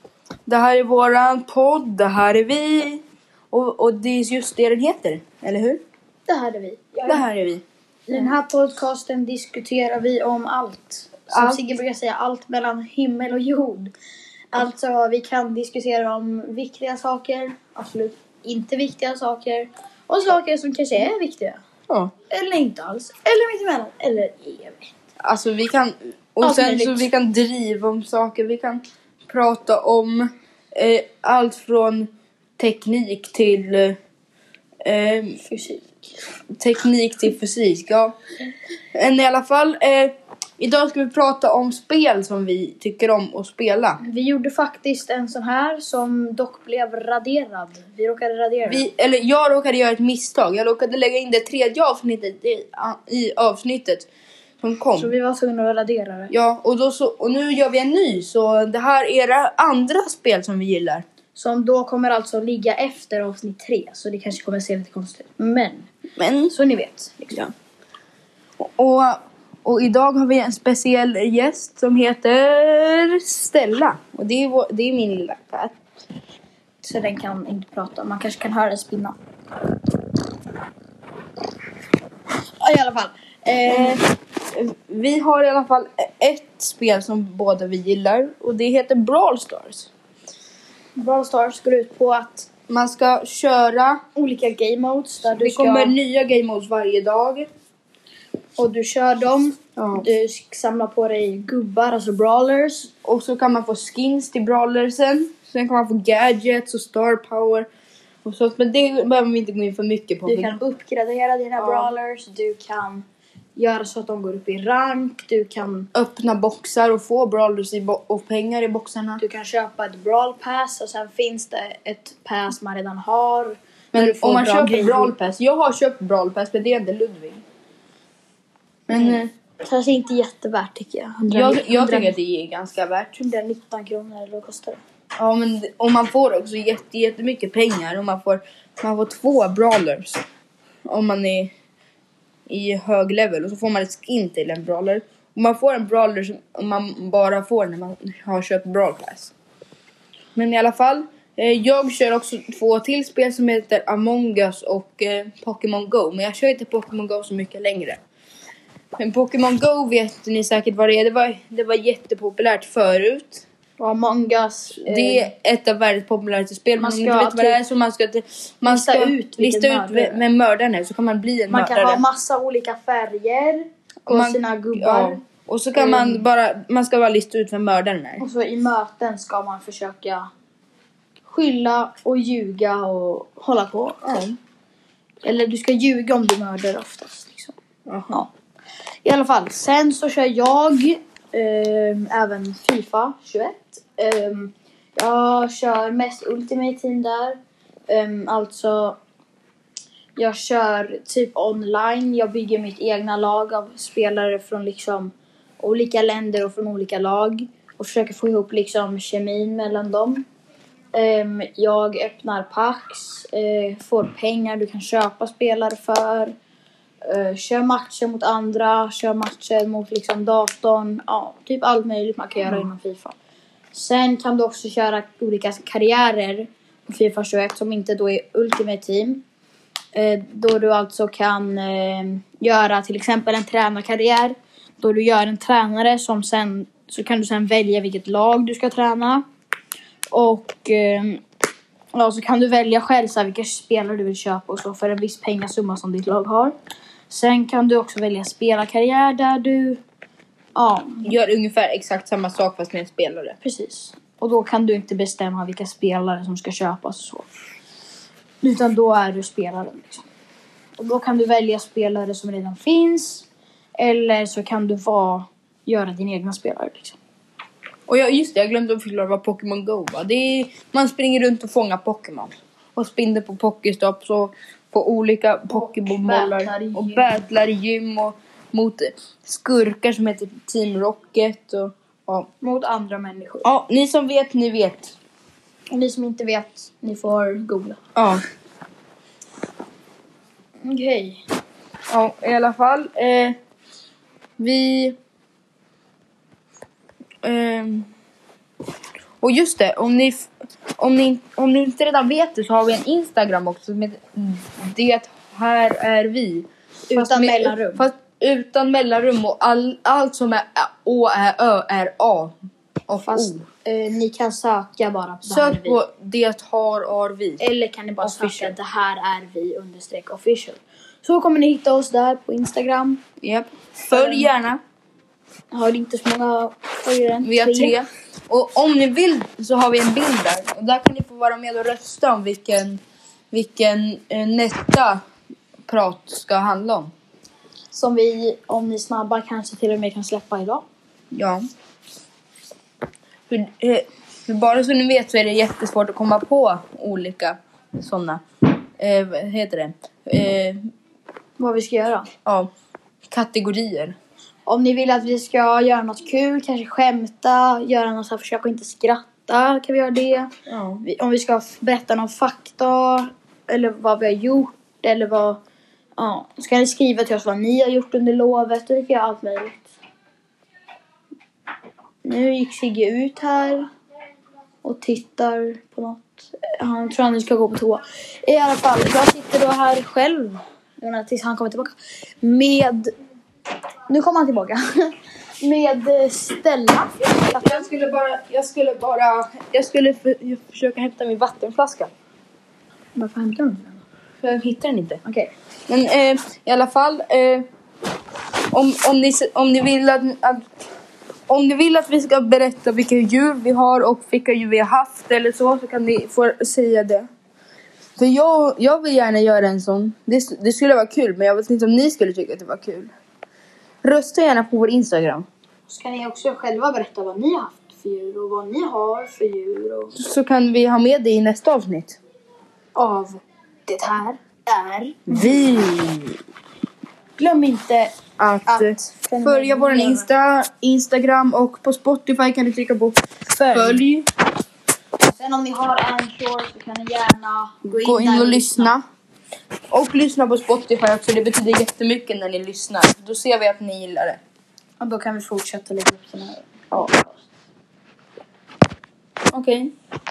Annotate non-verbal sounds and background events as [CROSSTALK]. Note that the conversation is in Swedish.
Det här är våran podd, det här är vi. Och, och det är just det den heter, eller hur? Det här är vi. Det här är vi. I den här podcasten diskuterar vi om allt. Som Allt. Sigge brukar säga, allt mellan himmel och jord. Alltså vi kan diskutera om viktiga saker, absolut inte viktiga saker och saker som kanske är viktiga. Ja. Eller inte alls. Eller mittemellan. Eller evigt. Alltså vi kan... Och Allt sen möjligt. så vi kan driva om saker, vi kan prata om eh, allt från teknik till... Eh, Fysik. teknik till fysik, ja. Men i alla fall, eh, idag ska vi prata om spel som vi tycker om att spela. Vi gjorde faktiskt en sån här som dock blev raderad. Vi råkade radera den. Vi, eller jag råkade göra ett misstag. Jag råkade lägga in det tredje avsnittet i, i avsnittet som kom. Så vi var tvungna att radera det. Ja, och, då så, och nu gör vi en ny. Så det här är det andra spel som vi gillar. Som då kommer alltså ligga efter avsnitt tre. Så det kanske kommer se lite konstigt ut. Men, Men, så ni vet. Liksom. ja. Och, och idag har vi en speciell gäst som heter Stella. Och det är, vår, det är min lilla katt. Så den kan inte prata. Man kanske kan höra den spinna. Ja, I alla fall. Eh, Vi har i alla fall ett spel som båda vi gillar och det heter Brawl Stars. Brawl Stars går ut på att Man ska köra olika game modes där du Det ska... kommer nya game modes varje dag. Och du kör dem. Ja. Du sk- samlar på dig gubbar, alltså brawlers. Och så kan man få skins till brawlersen. Sen kan man få gadgets och star power. Och sånt. Men det behöver vi inte gå in för mycket på. Du kan uppgradera dina Ja. brawlers. Du kan göra så att de går upp i rank. Du kan, Öppna boxar och få brawlers i bo- och pengar i boxarna. du kan köpa ett brawl pass och sen finns det ett pass man redan har. Där Men du får om man bra köper grejer. brawl pass. Jag har köpt brawl pass men det är inte Ludvig. Men eh, Kanske inte jättevärt tycker jag. 100, jag, jag tycker att det är ganska värt. 119 kronor eller vad kostar det? Ja men det- och man får också jätte, jättemycket pengar och man får, man får två brawlers. Om man är i hög level och så får man ett skin till en brawler. Och man får en brawler som man bara får när man har köpt brawl pass. Men i alla fall. Eh, jag kör också två till spel som heter Among Us och eh, Pokémon Go. Men jag kör inte Pokémon Go så mycket längre. Men Pokémon Go vet ni säkert vad det är. Det var, det var jättepopulärt förut. Och Among us. eh, Det är ett av världens populäraste spel. Man man ska ska inte vet typ vad det är så man ska, man lista ska ut vilken lista ut mördare. vem vem mördaren är så kan man bli en man kan mördare. ha massa olika färger och Man- sina gubbar. ja. Och så kan Mm. man bara, man ska bara lista ut vem mördaren är. Och så i möten ska man försöka skylla och ljuga och hålla på. Eller du ska ljuga om du mördar oftast. Liksom. Ja. I alla fall, sen så kör jag ehm, även Fifa 21. Ehm, jag kör mest Ultimate Team där. Ehm, alltså, jag kör typ online. Jag bygger mitt egna lag av spelare från liksom olika länder och från olika lag. Och försöker få ihop liksom kemin mellan dem. Ehm, jag öppnar packs, eh, får pengar du kan köpa spelare för. Eh, kör matcher mot andra, kör matcher mot liksom datorn. Ja, typ allt möjligt man kan göra inom Fifa. Sen kan du också köra olika karriärer på Fifa 21 som inte då är Ultimate Team. Eh, då du alltså kan eh, göra till exempel en tränarkarriär. Då du gör en tränare som sen så kan du sen välja vilket lag du ska träna. Och eh, ja, så kan du välja själv så här, vilka spelare du vill köpa och så för en viss pengasumma som ditt lag har. Sen kan du också välja spelarkarriär där du... Ja, Gör ungefär exakt samma sak fast med en spelare. precis. Och då kan du inte bestämma vilka spelare som ska köpas och så. Utan då är du spelaren liksom. Och då kan du välja spelare som redan finns. Eller så kan du vara, göra din egna spelare liksom. Och jag, just det, jag glömde att förklara vad Pokémon Go var. Det är, man springer runt och fångar Pokémon. Och spinner på Pokéstops och på olika battlar i Pokébollar. gym. Och battlar i gym och mot skurkar som heter Team Rocket. Och, ja. Mot andra människor. ja, ni som vet, ni vet. Och ni som inte vet, ni får googla. Ja. Okej. Ja, i alla fall. Eh, vi... ehm, Och just det, om ni, om ni, om ni inte redan vet det så har vi en Instagram också med Det här är vi. Utan mellanrum. Fast utan mellanrum och all, allt som är Ä- Å, Ä, Ö är A. Och Fast O. eh, ni kan söka bara på det här Oh. är Sök vi. Eh, på Det har ar vi. Eller kan ni bara söka Official. det här är vi understreck official. Så kommer ni hitta oss där på Instagram. Japp. Följ gärna. Har inte så många följare än Vi har tre. Och om ni vill så har vi en bild där. Och där kan ni få vara med och rösta om vilken, vilken eh, nästa prat ska handla om. Som vi, om ni är snabba, kanske till och med kan släppa idag. Ja. För, eh, för bara så ni vet så är det jättesvårt att komma på olika sådana. Eh, vad heter det? Eh, Vad vi ska göra. ja, kategorier. Om ni vill att vi ska göra något kul, kanske skämta, göra något så här, försök att inte skratta, kan vi göra det. Ja. Vi- Om vi ska f- berätta någon fakta, eller vad vi har gjort, eller vad... Ja, ska ni skriva till oss vad ni har gjort under lovet, och vi kan göra allt möjligt. Nu gick Sigge ut här och tittar på något. Han tror han ska gå på toa. I alla fall, jag sitter då här själv, jag menar, tills han kommer tillbaka, med... Nu kommer han tillbaka. [LAUGHS] med eh, Stella. Jag skulle bara, jag skulle bara, jag skulle för, jag försöka hämta min vattenflaska. Varför hämtar du inte den? För jag hittar den inte. Okej. Men eh, i alla fall. Eh, om, om, ni, se- om ni vill att, att om ni vill att vi ska berätta vilka djur vi har och vilka djur vi har haft eller så, så kan ni få säga det. För jag, jag vill gärna göra en sån. Det, s- det skulle vara kul, men jag vet inte om ni skulle tycka att det var kul. Rösta gärna på vår Instagram. Ska ni också själva berätta vad ni har haft för djur och vad ni har för djur och Så kan vi ha med det i nästa avsnitt. av det här är. Vi! Glöm inte Att, Att eh, följa prenumerera. vår Insta, Instagram och på Spotify kan ni trycka på följ. följ. Sen om ni har Anchor så kan ni gärna Gå in där och lyssna. Och lyssna på Spotify också. Det betyder jättemycket när ni lyssnar. Då ser vi att ni gillar det. Och då kan vi fortsätta lägga upp såna här. Ja. Okej.